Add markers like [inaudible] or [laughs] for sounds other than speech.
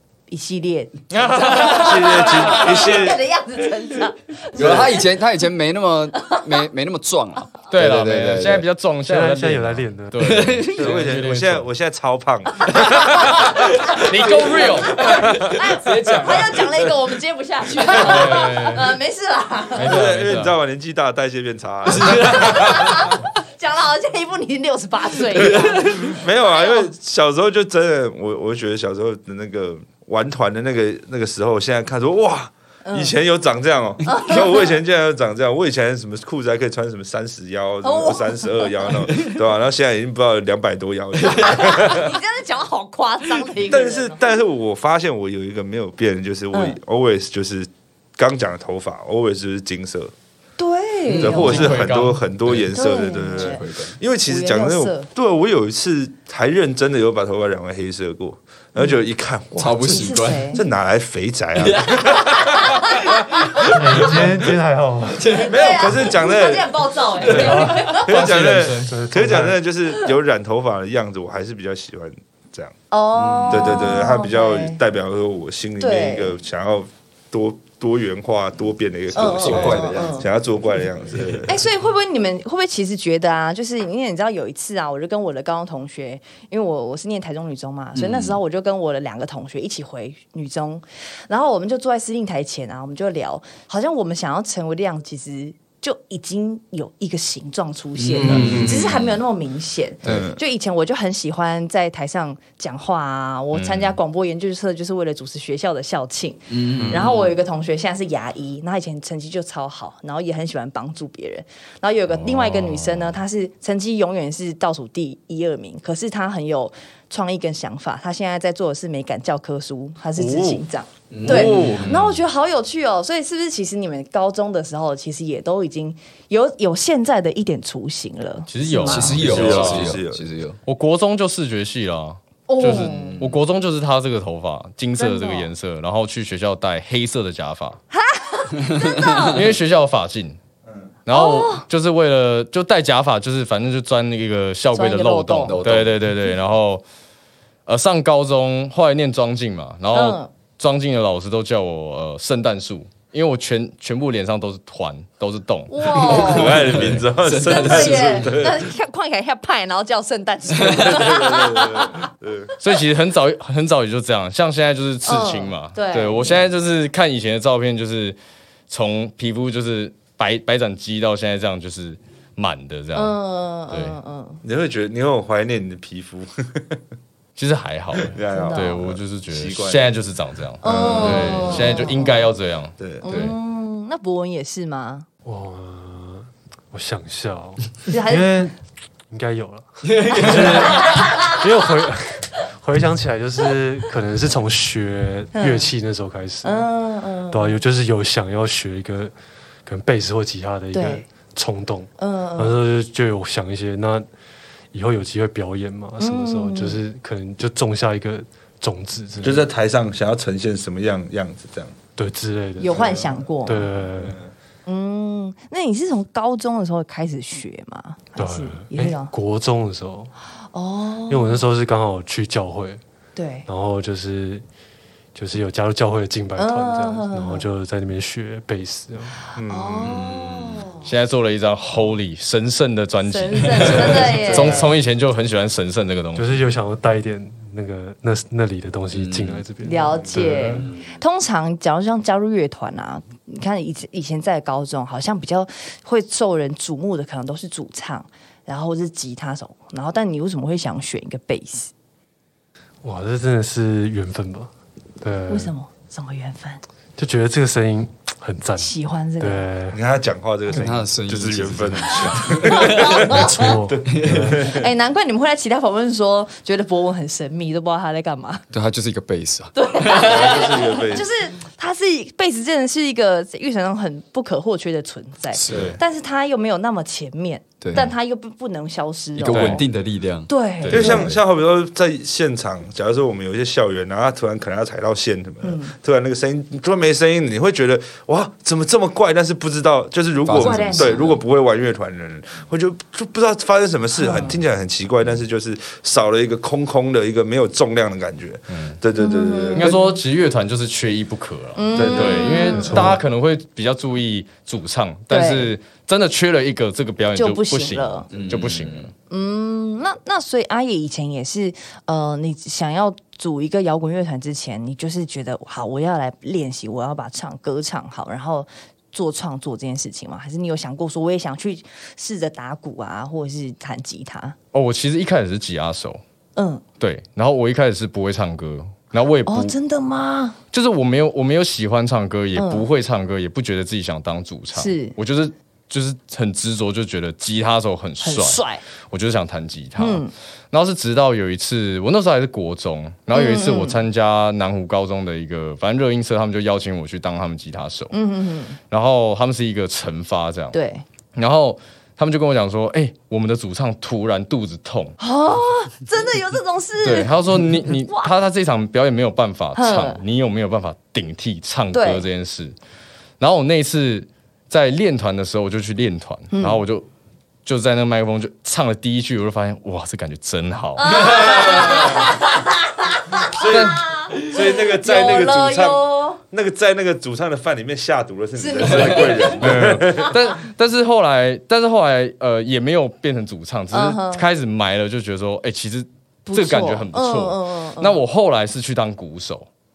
一系列谢谢金，谢变谢 [laughs] 的样子成 [laughs] 长。有了他以前他以前没那么没没那么壮啊，对了，对没对了对，现在比较重， [laughs] 现在在现在有在在练的，对，[laughs] 对对我以前，我现在我现在超胖，你 go real，哎，啊他又讲了一个我们接不下 [laughs] 去。 [laughs] 呃，没事啦，没对，因为你错没知道错，吗？年纪大，代谢变 [laughs] 差。讲了好像一步你六十八岁，没有啊，因为小时候就真的，我我觉得小时候的那个玩团的那个那个时候，现在看说哇。嗯以前有长这 [laughs] 样哦，然后我以前竟然有长这样，我以前什么裤子还可以穿什么三十腰、什 [laughs] 么哦三十二腰 [laughs] 那种，对吧、然后现在已经不知道两百多腰 [laughs] 了。你真的讲好夸张的一个但人哦。是，但是我发现我有一个没有变，就是我嗯 always 就是刚讲的头发，always 就是金色。也有对，或者是很金多龟缸很多颜色的，对对对对。会的。因为其实讲真五颜的六色，对我有一次还认真的有把头发染为黑色过，然后就一看，哇，超不你习是惯，谁这哪来肥 [laughs] 宅啊？哎今天今天还好吗？没有，可是讲真啊他这 [laughs] 样的，暴躁哎、 [laughs] 可是讲真人的生，可是讲真的，就是有染头发的样子，我还是比较喜欢这样。哦，嗯对对对，对它比较 OK 代表说我心里面一个想要多多元化、多变的一个个嗯性嗯嗯，怪的样子想要作怪的样子。 [laughs] 对对对哎、所以会不会你们会不会其实觉得啊，就是因为你知道有一次啊，我就跟我的高中同学，因为我我是念台中女中嘛，所以那时候我就跟我的两个同学一起回女中，然后我们就坐在司令台前啊，我们就聊，好像我们想要成为的样，其实。就已经有一个形状出现了，只是还没有那么明显。嗯就以前我就很喜欢在台上讲话啊，我参加广播研究社就是为了主持学校的校庆，嗯然后我有一个同学现在是牙医，那她以前成绩就超好，然后也很喜欢帮助别人。然后有一个另外一个女哦生呢，她是成绩永远是倒数第一二名，可是她很有创意跟想法。她现在在做的是美感教科书，她是执行长。哦对，然后我觉得好有趣哦，所以是不是其实你们高中的时候，其实也都已经有有现在的一点雏形了？其实有，啊其实有有，其其实实有有，其实有。我国中就视觉系啊啦，哦就是我国中就是他这个头发金色的这真个的哦颜色，然后去学校戴黑色的假发， [laughs] 因为学校有发镜。嗯然后哦就是为了就戴假发，就是反正就钻那个校规的漏钻一个洞嗯漏，洞对对对对。然后呃，上高中后来念庄敬嘛，然后嗯庄敬的老师都叫我呃圣诞树，因为我全全部脸上都是团，都是洞。 [laughs] 哇， [laughs] 可爱的名字， [laughs] 真的耶！那看看起来像派，然后叫圣诞树，所以其实很早很早也就这样，像现在就是刺青嘛嗯，对我现在就是看以前的照片，就是从皮肤就是白白斩鸡到现在这样，就是满的这样，嗯对嗯嗯，你会觉得你会很怀念你的皮肤，其实还好， [laughs] 对啊真的对我就是觉得习惯现在就是长这样，哦对，现在就应该要这样，对。对，嗯，那博文也是 [laughs] 吗？哇，我想一下、哦，就还因是为应该有了，就是因为我回 [laughs] 回想起来，就是可能是从学乐器那时候开始，嗯嗯对啊，有就是有想要学一个可能贝斯或吉他的一个对冲动，然嗯，后就就有想一些，那以后有机会表演嗯嘛，什么时候就是可能就种下一个种子之类就的，在台上想要呈现什么样样子，这样对之类的，有幻想过。对，对对对嗯，那你是从高中的时候开始学吗？还对是也对是对，哎从，国中的时候，哦因，为我那时候是刚好去教会，对，然后就是就是有加入教会的敬拜团这样嗯嗯嗯嗯子，嗯然后就在那边学贝斯这样。哦，现在做了一张 Holy 神圣的嗯专辑，神圣真的耶，从从以前就很喜欢神圣这个东西就。是有想要带一点那个那那里的东西进来这边。了对解。通常，假如像加入乐团啊，你看以前以前在高中，好像比较会受人瞩目的，可能都是主唱，然后是吉他手，然后但你为什么会想选一个贝斯？哇，这真的是缘分吧？对，为什？么？什么缘分？就觉得这个声音很赞。喜欢这个？对，你看他讲话这个声音，跟他的声音就是缘分其。错。 [laughs] 哎、难怪你们会在其他访问说觉得博文很神秘，都不知道他在干嘛。对，它就是一个贝斯啊。就是缘分，就是他是贝斯，真的是一个乐团中很不可或缺的存在，是但是他又没有那么前面，对但他又不不能消失、哦，一个对稳定的力量。对，因为像对像好比说在现场，假如说我们有一些校园，然后他突然可能要踩到线什么嗯的，突然那个声音突然没声音，你会觉得哇，怎么这么怪？但是不知道，就是如果发生什么事对了如果不会玩乐团的人，会就就不知道发生什么嗯事，很听起来很奇怪，但是就是少了一个空空的一个没有重量的感觉。嗯对对对对应对，该说，其实乐团就是缺一不可了。嗯对对对，因为大家可能会比较注意主唱，但是真的缺了一个，这个表演就不不行行了，就不行了。嗯那那所以阿野以前也是，呃，你想要组一个摇滚乐团之前，你就是觉得好，我要来练习，我要把唱歌唱好，然后做创作这件事情吗？还是你有想过说，我也想去试着打鼓啊，或者是弹吉他？哦，我其实一开始是吉他手，嗯，对，然后我一开始是不会唱歌，然后我也不哦，真的吗？就是我没有我没有喜欢唱歌，也嗯不会唱歌，也不觉得自己想当主唱，是我就是就是很执着，就觉得吉他手很很帅，帅，我就是想弹吉他。嗯然后是直到有一次，我那时候还是国中，然后有一嗯次我参加南湖高中的一个，反正热音社他们就邀请我去当他们吉他手，嗯嗯嗯，然后他们是一个惩罚这样，对，然后他们就跟我讲说，哎、我们的主唱突然肚子痛，真的有这种 [laughs] 对，事？他说你你他他这场表演没有办法唱哼，你有没有办法顶替唱歌对这件事？然后我那一次在练团的时候，我就去练团，嗯然后我就就在那个麦克风就唱了第一句，我就发现哇，这感觉真好。嗯所以那个在那个有了主唱，哟，那个在那个主唱的饭里面下毒的是是你你人生的贵人。嗯 [laughs] 但但是后来，但是后来呃也没有变成主唱，只嗯哼是开始埋了，就觉得说，哎、其实不这错个感觉很不错。嗯嗯嗯嗯那我后来是去当鼓手，